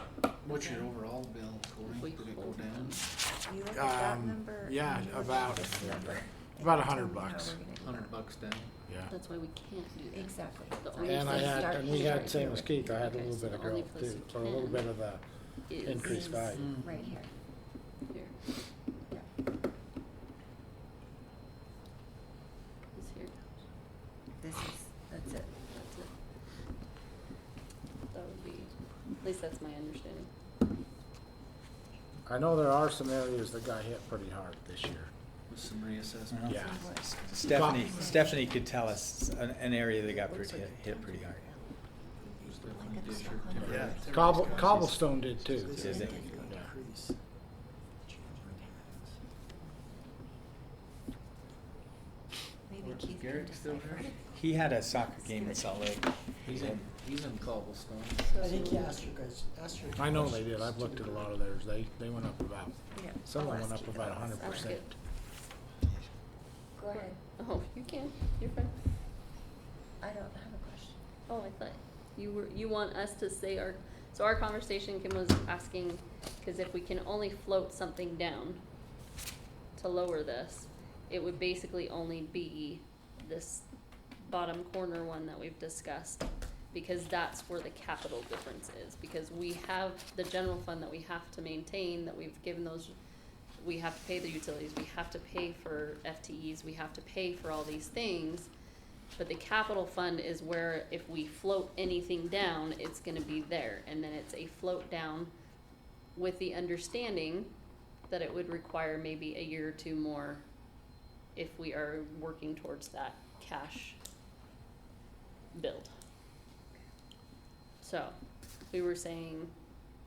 What's your overall bill, We hold them. you look at that Um, number. and yeah, you look at about- this number, and about you a tell hundred me how bucks. we're gonna do it. bucks down. Yeah. That's why we can't do that. Exactly. The That's only And I place- had, start and we here. had, same as Keith, I had a Okay, little so bit of the only growth place too, you or a little can bit of the is increased Is value. Right here. Here, Yeah. is here, This is, that's it. that's it. That would be, at least that's my understanding. I know there are some areas that got hit pretty hard this year. With some reassessment. Uh-huh. Yeah. So what- Stephanie, Got- Stephanie could tell us an, an area that got pretty, hit pretty hard. Like it's still under Yeah. there. Cobble, cobblestone did too. this Is is it? Yeah. increase. Maybe Keith can Garrett still decipher. there? He had a soccer game in Salt Lake. He's in, he's in cobblestone. I think you asked your guys, asked your. I know they did, I've looked at a lot of theirs, they, they went up about, Yeah, some of I'll them went ask up Keith about about hundred this. percent. Go ahead. Oh, you can, you're fine. I don't have a question. Oh, I thought you were, you want us to say our, so our conversation Kim was asking, cause if we can only float something down to lower this, it would basically only be this bottom corner one that we've discussed, because that's where the capital difference is, because we have the general fund that we have to maintain, that we've given those, we have to pay the utilities, we have to pay for FTEs, we have to pay for all these things. But the capital fund is where if we float anything down, it's gonna be there, and then it's a float down with the understanding that it would require maybe a year or two more if we are working towards that cash build. So, we were saying